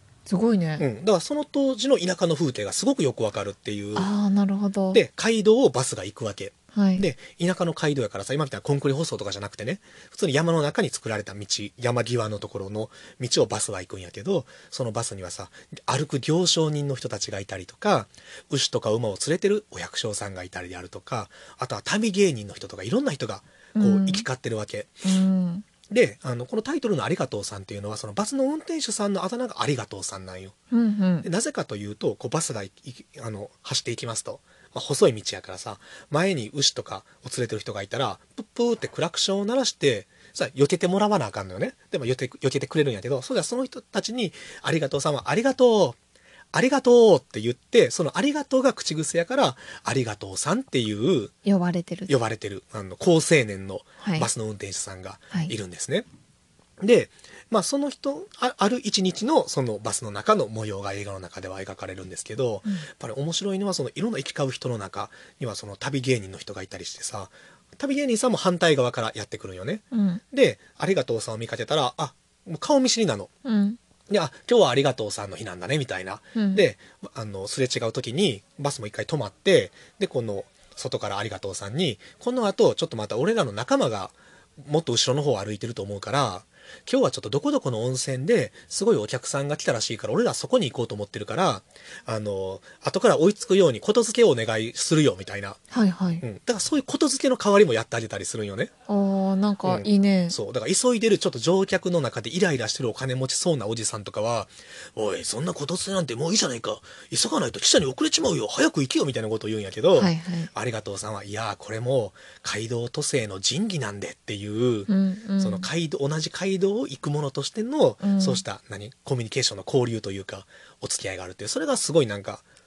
すごいうねん、だからその当時の田舎の風景がすごくよくわかるっていうああなるほどで街道をバスが行くわけはいで田舎の街道やからさ今みたいなコンクリ舗装とかじゃなくてね普通に山の中に作られた道山際のところの道をバスは行くんやけどそのバスにはさ歩く行商人の人たちがいたりとか牛とか馬を連れてるお百姓さんがいたりであるとかあとは民芸人の人とかいろんな人がこううん行き交ってるわけ、うんであのこのタイトルの「ありがとうさん」っていうのはそのバスの運転手さんのあだ名が「ありがとうさん」なんよ。うんうんでなぜかというとこうバスがいいあの走っていきますと、まあ、細い道やからさ前に牛とかを連れてる人がいたらプップーってクラクションを鳴らしてさ避けてもらわなあかんのよねでも避け避けてくれるんやけどそうじゃその人たちに「ありがとうさんはありがとう」ありがとうって言って、そのありがとうが口癖やから、ありがとうさんっていう呼ばれてる呼ばれてるあの高青年のはいバスの運転手さんがはいいるんですね。で、まあ、その人あある一日のそのバスの中の模様が映画の中では描かれるんですけど、うんやっぱり面白いのはそのいろんな行き交う人の中にはその旅芸人の人がいたりしてさ旅芸人さんも反対側からやってくるんよね。うんで「ありがとうさん」を見かけたらあもう顔見知りなの。うんであ今日はありがとうさんの日なんだねみたいなうんであのすれ違う時にバスも一回止まってでこの外からありがとうさんにこの後ちょっとまた俺らの仲間がもっと後ろの方を歩いてると思うから今日はちょっとどこどこの温泉ですごいお客さんが来たらしいから俺らそこに行こうと思ってるからあの後から追いつくようにことづけをお願いするよみたいな、はいはいうん、だからそういうことづけの代わりもやってあげたりするんよね。ああなんかいいねそう。だから急いでるちょっと乗客の中でイライラしてるお金持ちそうなおじさんとかは、おい、そんなことつなんてもういいじゃないか。急がないと汽車に遅れちまうよ。早く行けよ。みたいなことを言うんやけど、はいはいありがとうさんは、いやー、これも街道都政の仁義なんでっていう、うんうんその街道、同じ街道を行くものとしての、うんそうした、何コミュニケーションの交流というか、お付き合いがあるっていう、それがすごいなんか、